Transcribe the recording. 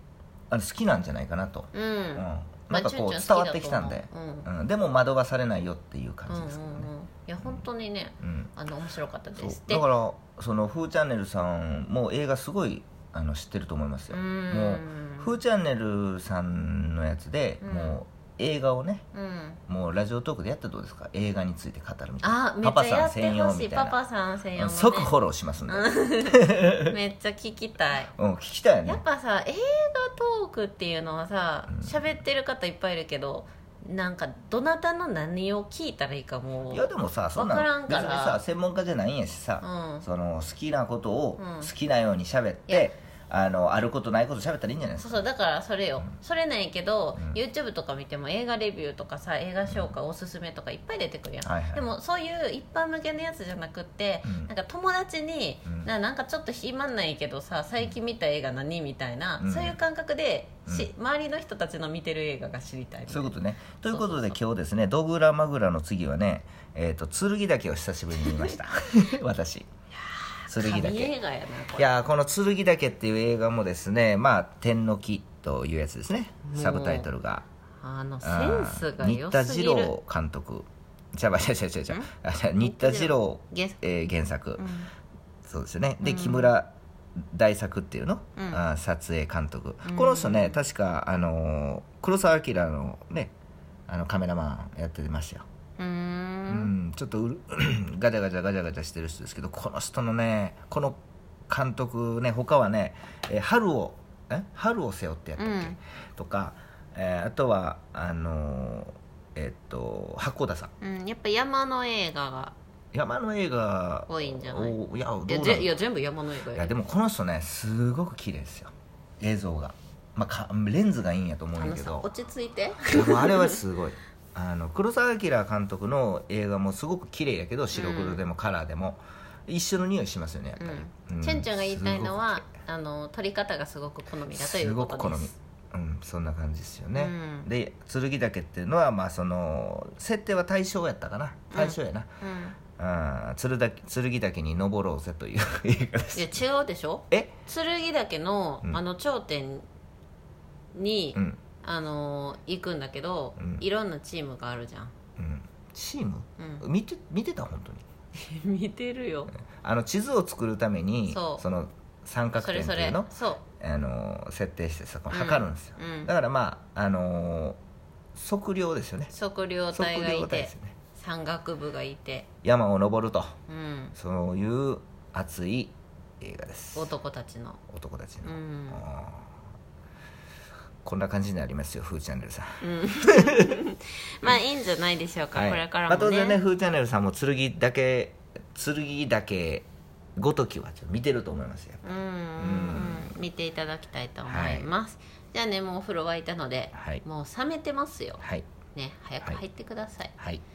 あの好きなんじゃないかなと、ん、うんうんまあなんかこうチュンチュン好きだと伝わってきたんで、思ううんでも惑わされないよっていううんう感んじですけどね、うんいや本当にねうんあの面白かったですそうでだからその「フーチャンネル」さんも映画すごいあの知ってると思いますようもうん「フーチャンネル」さんのやつで、うんもう映画をねうんもうラジオトークでやったらどうですか映画について語るみたいあなめパっちゃパやさんって専ほ用しいみパたいパなさん専用即もフォローしますんで、ねめっちゃ聞きたいうん、聞きたいよやねっぱさ映画トークっていうのはさ喋ってる方いっぱいいるけどなんかどなたの何を聞いたらいいかもういやでもさそんなわからんのか別らにさ専門家じゃないんやしさ、うんその好きなことをうん好きなように喋っいて、あのあることないこと喋ったらいいんじゃないでそうすかそうだからそれよそれなんやけど、うん YouTube とか見ても映画レビューとかさ映画紹介おすすめとかいっぱい出てくるやん、はいはいでもそういう一般向けのやつじゃなくって、うんなんか友達に、うんななんかちょっと暇ないけどさ最近見た映画何みたいな、うんそういう感覚で、し周りの人たちの見てる映画が知りたいみたそいうないうことねということそうでそう今日ですね「ドグラマグラ」の次はね、えー、と剣岳を久しぶりに見ま した私剣神岳映画やなこいれやーこの「剣岳」っていう映画もですねまあ天の木というやつですねサブタイトルがあのセあンースが新良田す次ぎる郎監督ちゃばちゃちゃちゃちゃ新田次郎、ゲスえー原作、うんそうですよねで、木村大作っていうの、うんあー撮影監督、うんこの人ね確か、あのー黒澤明のねあのカメラマンやってましたよ、うーうんん、ちょっとうる ガチャガチャガチャガチャしてる人ですけどこの人のねこの監督ね他はね「えー春をえ春を背負ってやったっけ、うんとか、えーあとはあのーえっと八甲田さんうんやっぱ山の映画が山の映画多いんじゃないおいやどういだやろうぜいや全部山の映画いややでもこの人ねすごく綺麗ですよ映像が、まあ、かレンズがいいんやと思うあんのやけさど落ち着いてでもあれはすごいあの黒澤明監督の映画もすごく綺麗やけど白黒でもカラーでも、一緒の匂いしますよねやっぱり、うんチェンちゃんが言いたいのはあの撮り方がすごく好みだといすうこごくと好でみすうんそんな感じですよね、うんで剣岳っていうのはまあその設定は大正やったかな大正やな、うんあー鶴だ剣岳に登ろうぜという映画ですいや違うでしょえ剣岳の、うんあの頂点に、うん、あの行くんだけど、うんいろんなチームがあるじゃん、うん、チーム うん、見て見てた本当に見てるよあの地図を作るためにそうの三角そ点れってそいうれのそあの設定してそこ測るんですよ、う、うんだ、からまああのー測量ですよね測量測隊が量い体でてすよね山岳部がいて、山を登るとうん、そういう熱い映画です男たちの、男たちうの、んあーこんな感じになりますよフーチャンネルさん、うんまあいいんじゃないでしょうか、はいこれからまあ、も当ね,、然ねフーチャンネルさんも剣だけ剣だけごときはちょっと見てると思いますようんうん見ていただきたいと思います、じゃあねもうお風呂沸いたので、はいもう冷めてますよはいね早く入ってください、はい